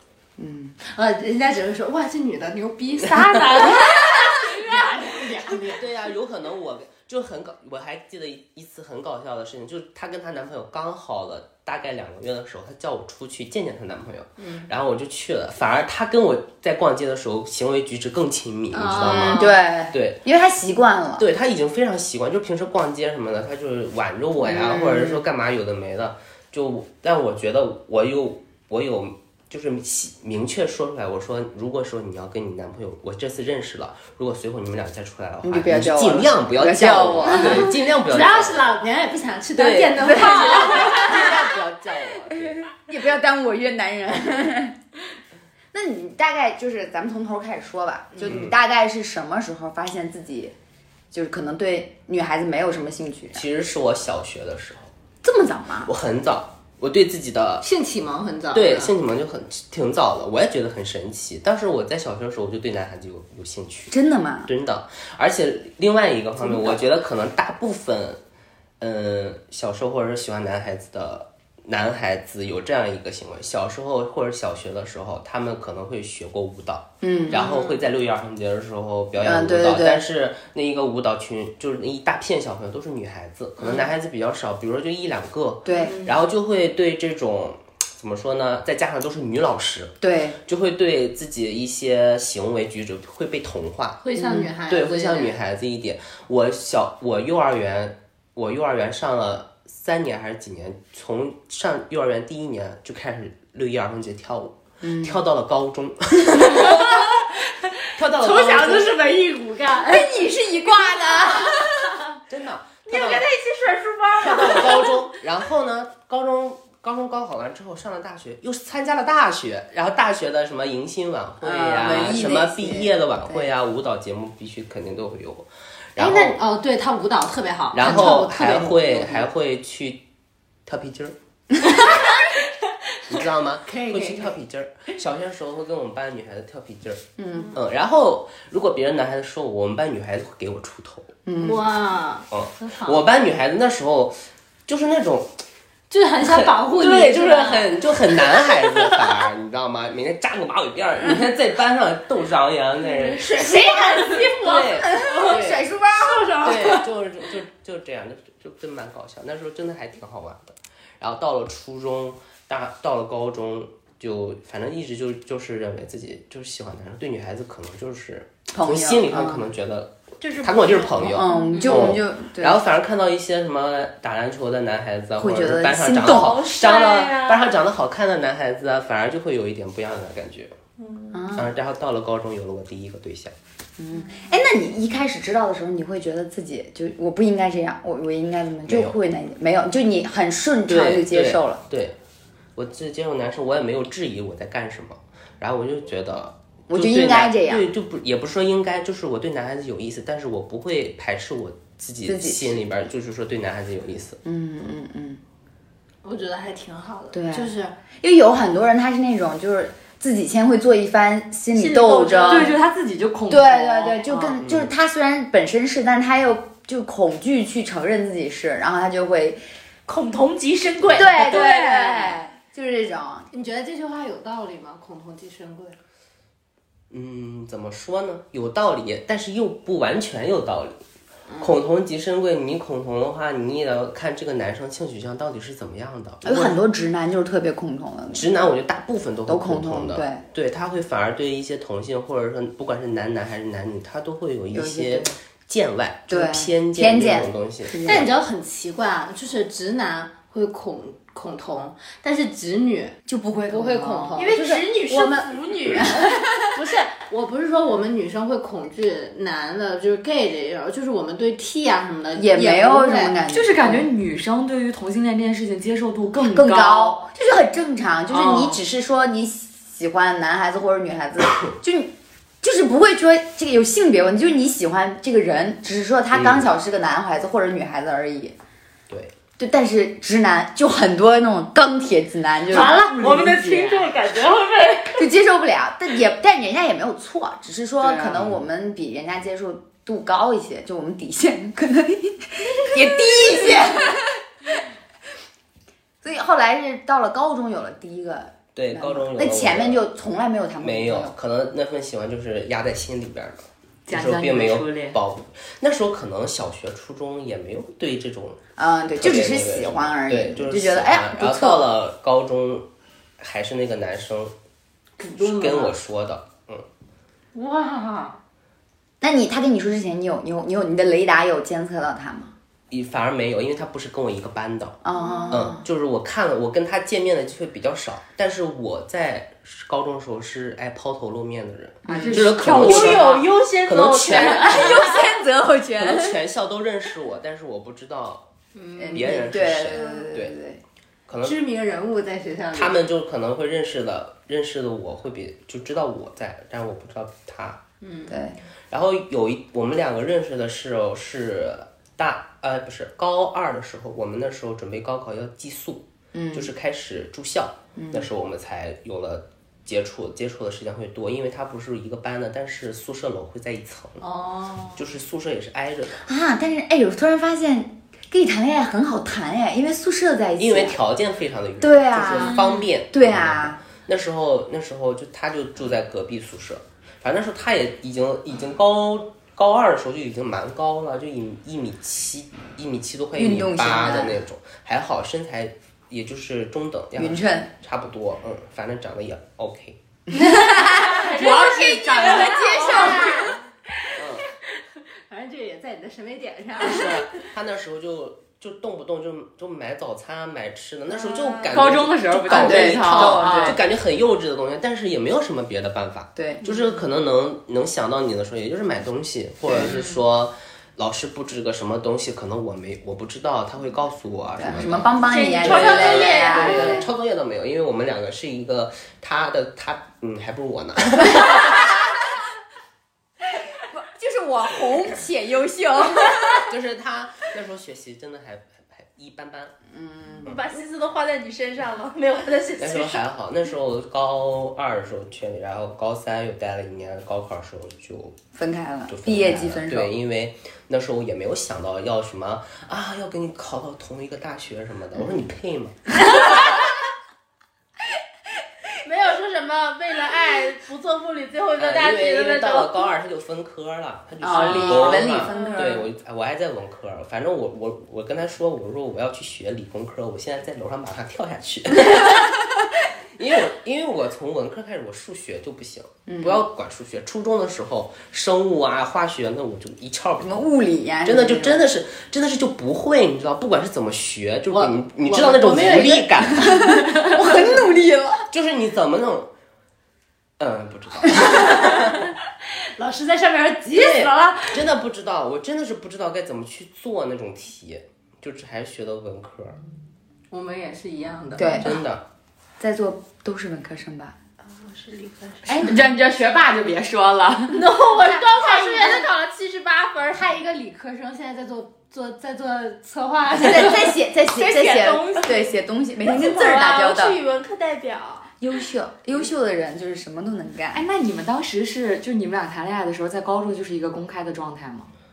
呃，人家只会说哇，这女的牛逼，仨男的，俩俩俩。对呀、有可能我就很搞，我还记得一次很搞笑的事情，就是她跟她男朋友刚好了大概两个月的时候，她叫我出去见见她男朋友，然后我就去了，反而她跟我在逛街的时候行为举止更亲密，你知道啊吗？对，嗯对。因为他习惯了。对她已经非常习惯，就平时逛街什么的，她就是挽着我呀，或者是说嗯干嘛有的没的，就但我觉得我有我有就是明确说出来，我说如果说你要跟你男朋友，我这次认识了，如果随后你们俩再出来的话，你就不要叫我了尽量不不要要叫我，我对，尽量不要主叫要我，是老娘也不想去当对电灯泡。尽量不要叫 我，对也不要耽误我约男人。 那你大概就是咱们从头开始说吧，嗯就你大概是什么时候发现自己就是可能对女孩子没有什么兴趣？其实是我小学的时候，这么早吗？我很早，我对自己的性启蒙很嗯早，对，性启蒙就很挺早的，我也觉得很神奇。当时我在小学的时候，我就对男孩子有有兴趣，真的吗？真的。而且另外一个方面，我觉得可能大部分，嗯、小时候或者是喜欢男孩子的男孩子有这样一个行为，小时候或者小学的时候，他们可能会学过舞蹈，嗯，然后会在六一儿童节的时候表演舞蹈，嗯对对对但是那一个舞蹈群就是那一大片小朋友都是女孩子，可能男孩子比较少，比如说就一两个，对然后就会对这种。怎么说呢？再加上都是女老师，对，就会对自己一些行为举止会被同化，会像女孩子一嗯对，点，会像女孩子一点。我小我幼儿园，我幼儿园上了三年还是几年？从上幼儿园第一年就开始六一儿童节跳舞，跳到了高中，跳到了高中文艺骨干。哎，你是一挂的，真的。跳到了一起甩书包上到了高中，然后呢，高中高中高考完之后上了大学，又参加了大学，然后大学的什么迎新晚会呀、啊文艺什么那些毕业的晚会呀、舞蹈节目必须肯定都会有。然哎，后，那哦，对她舞蹈特别好，然她跳后舞特别嗯还牛会还会去跳皮 筋儿。你知道吗？可以会可去以哎跳皮筋儿。小学的时候会跟我们班女孩子跳皮筋儿，嗯然后如果别人男孩子说我，我们班女孩子会给我出头。哇，嗯很好，我班女孩子那时候就是那种就是很想保护你， 对，就是是吧很就很男孩子反而，你知道吗？每天扎个马尾辫儿，每天在班上斗张扬，那 人谁敢欺负对对甩书包？对，就是就就这样，就就真蛮搞笑。那时候真的还挺好玩的。然后到了初中，大到了高中，就反正一直就就是认为自己就是喜欢男生，对女孩子可能就是朋友从心理上可能觉得就是他跟我就是朋友，嗯，就哦我们就对然后反而看到一些什么打篮球的男孩子啊，会或者觉得是班上心长得动好、长帅得啊班上长得好看的男孩子啊，反而就会有一点不一样的感觉。啊嗯，然后到了高中有了我第一个对象，哎，那你一开始知道的时候，你会觉得自己就我不应该这样，我我应该怎么就没有会那没有，就你很顺畅对就接受了。。对，对我自己接受男生，我也没有质疑我在干什么，然后我就觉得。我就应该这样对，就不也不是说应该，就是我对男孩子有意思，但是我不会排斥我自己自己心里边儿，就是说对男孩子有意思。我觉得还挺好的，对就是因为有很多人他是那种就是自己先会做一番心理斗争，对，就是他自己就恐对对哦对，就嗯跟、就是他虽然本身是，但他又就恐惧去承认自己是，然后他就会恐同即身贵。对对对，就是这种。你觉得这句话有道理吗？恐同即身贵，嗯，怎么说呢？有道理，但是又不完全有道理。恐同即深贵，你恐同的话，你也要看这个男生性取向到底是怎么样 的。有很多直男就是特别恐同的，直男，我觉得大部分都会都恐同同的，对他会反而对一些同性，或者说不管是男男还是男女，他都会有一有一些些见外，就是对偏偏这见种东西。但你知道很奇怪啊，就是直男会恐恐同，但是直女就不会不会恐同，因啊为就直女是我们腐女， 不是，我不是说我们女生会恐惧男的，就是 gay 这一种，就是我们对 T 啊什么的也没有不什会么感觉，就是感觉女生对于同性恋这件事情接受度更更高，高，就是很正常，就是哦你只是说你喜欢男孩子或者女孩子， 就你就是不会说这个有性别问题，就是你喜欢这个人，只是说他刚巧是个男孩子或者女孩子而已。对，对，但是直男就很多那种钢铁直男，就是完了，理解我们的听众感觉会被就接受不了，但也但人家也没有错，只是说对啊可能我们比人家接受度高一些，就我们底线可能也低一些。所以后来是到了高中有了第一个对，高中有那的前面我就从来没有谈过没女有朋友，可能那份喜欢就是压在心里边的，那讲时候讲并没你的有初恋保，那时候可能小学、初中也没有对这种嗯，对，就只是特别那个喜欢而对，已，就是觉得喜哎呀欢不然后到错，了高中，还是那个男生动的跟我说的，嗯，哇，那你他跟你说之前，你有你有你有你的雷达有监测到他吗？也反而没有，因为他不是跟我一个班的，啊、嗯，就是我看了，我跟他见面的机会比较少，但是我在高中的时候是爱抛头露面的人，就是可跳能舞全的 有优先可能择偶全权。优先择偶可权能，全校都认识我，但是我不知道，别人是对谁对对对。可能知名人物在学校里，他们就可能会认识的，认识的我会比就知道我在，但是我不知道他，对，然后有一我们两个认识的时候是大呃不是高二的时候，我们那时候准备高考要寄宿，嗯，就是开始住校，嗯、那时候我们才有了接触，接触的时间会多，因为他不是一个班的，但是宿舍楼会在一层，哦，就是宿舍也是挨着的，啊，但是哎，我突然发现跟你谈恋爱很好谈哎，因为宿舍在一起，因为条件非常的允许，对啊就是方便，对啊，那时候那时候就他就住在隔壁宿舍，反正那时候他也已经已经高高二的时候就已经蛮高了，就一一米七一米七多快一运米动型八的的那种，还好身材也就是中等，样匀称，差不多，嗯，反正长得也 OK。主要是长得反正这也在你的审美点上。是 他那时候就就动不动就就买早餐啊买吃的，那时候就感觉高中的时候就不搞就这一一套套啊啊就感觉很幼稚的东西，但是也没有什么别的办法。对，就是可能能能想到你的时候，也就是买东西，或者是说老师布置个什么东西，可能我没我不知道，他会告诉我啊什么什么帮帮你啊，这抄抄作之类业的呀呀，对对对对，抄作业都没有，因为我们两个是一个他的他嗯，还不 如我呢。就是我红且优秀，就是他那时候学习真的还还还一般般，把心思都花在你身上了，没有花在学那习时候上。还好，那时候高二的时候去，然后高三又待了一年，高考的时候就分开了就分，开毕业了即分手，对，因为那时候也没有想到要什么啊，要跟你考到同一个大学什么的。我说你配吗？没有说什么为了爱不做妇女最后一个大哎因为学因为的到了那高种。二他就分科了，他就哦是理工了文理分科对我我还在文科，反正我我我跟他说，我说我要去学理工科，我现在在楼上马上跳下去。 因为我因为我从文科开始，我数学就不行，不要管数学。初中的时候，生物啊、化学那我就一窍不什么通，物理呀，真的就什么真的是真的是就不会，你知道，不管是怎么学，就我是你你我知道那种我无们有一个力感， 这种，我很努力了，就是你怎么弄， 嗯，不知道。老师在上面急死了，真的不知道，我真的是不知道该怎么去做那种题，就只还是学的文科，我们也是一样的。对真的。在座都是文科生吧？我是理科生，哎，你这你这学霸就别说了， no，我是高考数学都考了七十八分儿，他一个理科生，现在在做做在做策划，在在写在写在写在写东西对写东西，每天跟字儿打交我道是，语文课代表。优秀优秀的人就是什么都能干。哎，那你们当时是就你们俩谈恋爱的时候，在高中就是一个公开的状态吗？